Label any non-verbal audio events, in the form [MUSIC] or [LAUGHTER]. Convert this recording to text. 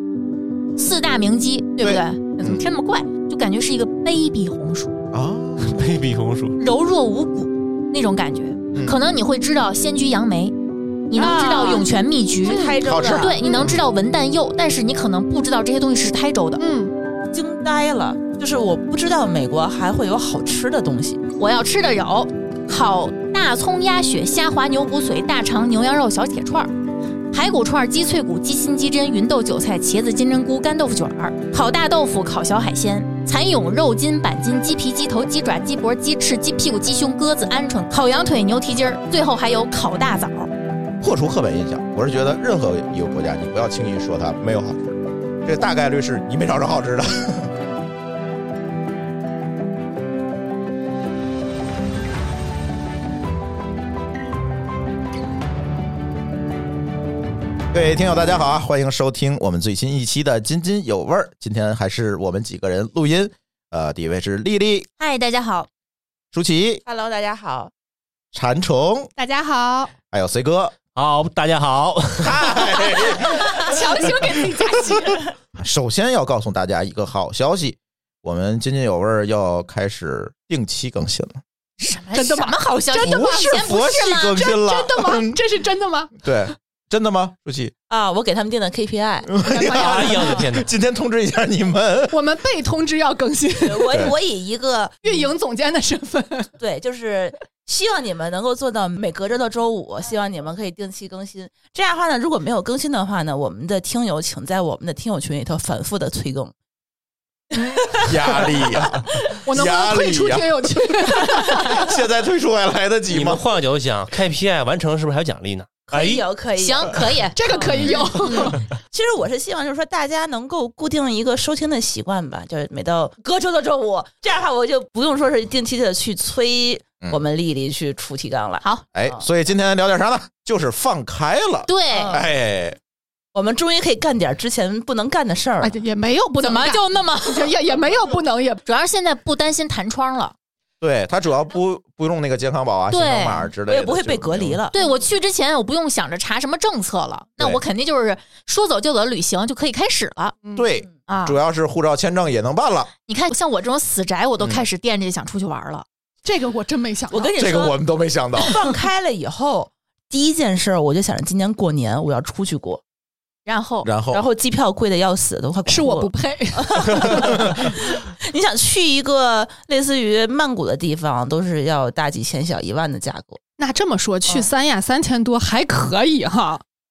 四大名鸡，对不对？怎么嗯这么怪？就感觉是一个卑鄙红薯，啊，卑鄙红薯，柔弱无骨那种感觉。嗯可能你会知道仙居杨梅，你能知道啊涌泉蜜橘，是台州好吃的，，对，你能知道文旦柚，但是你可能不知道这些东西是台州的。嗯，惊呆了，就是我不知道美国还会有好吃的东西。我要吃的有烤大葱、鸭血、虾滑牛骨髓、大肠牛羊肉、小铁串儿。排骨串儿、鸡脆骨、鸡心、鸡胗、芸豆、韭菜、茄子、金针菇、干豆腐卷儿、烤大豆腐、烤小海鲜、蚕蛹、肉筋、板筋、鸡皮、鸡头、鸡爪、鸡脖、鸡翅、鸡屁股、鸡胸、鸽子、鹌鹑、烤羊腿、牛蹄筋儿，最后还有烤大枣。破除刻板印象。我是觉得任何一个国家，你不要轻易说它没有好吃的，这大概率是你没找着好吃的。 [LAUGHS] 各位听友，大家好啊！欢迎收听我们最新一期的《津津有味儿》。今天还是我们几个人录音，呃，第一位是丽丽、哎嗨，大家好，舒淇、 Hello，大家好，馋虫，大家好，还有随哥。好，大家好，嗨强行给自己加戏，首先要告诉大家一个好消息，我们津津有味儿要开始定期更新了，什么真的吗什么好消息？啊真的吗不是以前不佛是系吗？更新了，真的 [LAUGHS] 吗？这是真的吗？对，真的吗？舒淇，啊，我给他们定的 KPI，哎呀，我的天哪！今天通知一下你们，我们被通知要更新， [LAUGHS] 对我我以一个运营总监的身 [LAUGHS] 份，嗯对，就是希望你们能够做到每隔周的周五，希望你们可以定期更新。这样的话呢，如果没有更新的话呢，我们的听友请在我们的听友群里头反复的催更。 [LAUGHS] 压力呀、我能不能退出压力呀听友群？ [LAUGHS] 现在退出还来得及 [LAUGHS] 你们吗？换个角度想，KPI 完成是不是还有奖励呢？可哎，以有，可以有行，可以。 [LAUGHS] 这个可以有，其实我是希望，就是说大家能够固定一个收听的习惯吧，就是每到隔周的周五，这样的话我就不用说是定期的去催嗯我们丽丽去出提纲了。好，哎，所以今天聊点啥呢？就是放开了，对，嗯哎，我们终于可以干点之前不能干的事儿啊 [LAUGHS] 哎了。也没有不怎能么干， [LAUGHS] 就那么？也也也没有不能也主要是现在不担心弹窗了。对，它主要不不用那个健康宝啊、对行程码之我类的，也不会被隔离了。了，对我去之前，我不用想着查什么政策了，那对我肯定就是说走就走的旅行就可以开始了嗯对，啊！主要是护照、签证也能办了，你看，像我这种死宅，我都嗯开始惦记想出去玩了。这个我真没想到。我跟你说，这个我们都没想到。放开了以后，第一件事儿我就想着今年过年我要出去过，然后，然后然后机票贵的要死，都快哭是我了不配，你想去一个类似于曼谷的地方，都是要大几千小一万的价格。 [LAUGHS] 那这么说，去三亚三千多还可以哈，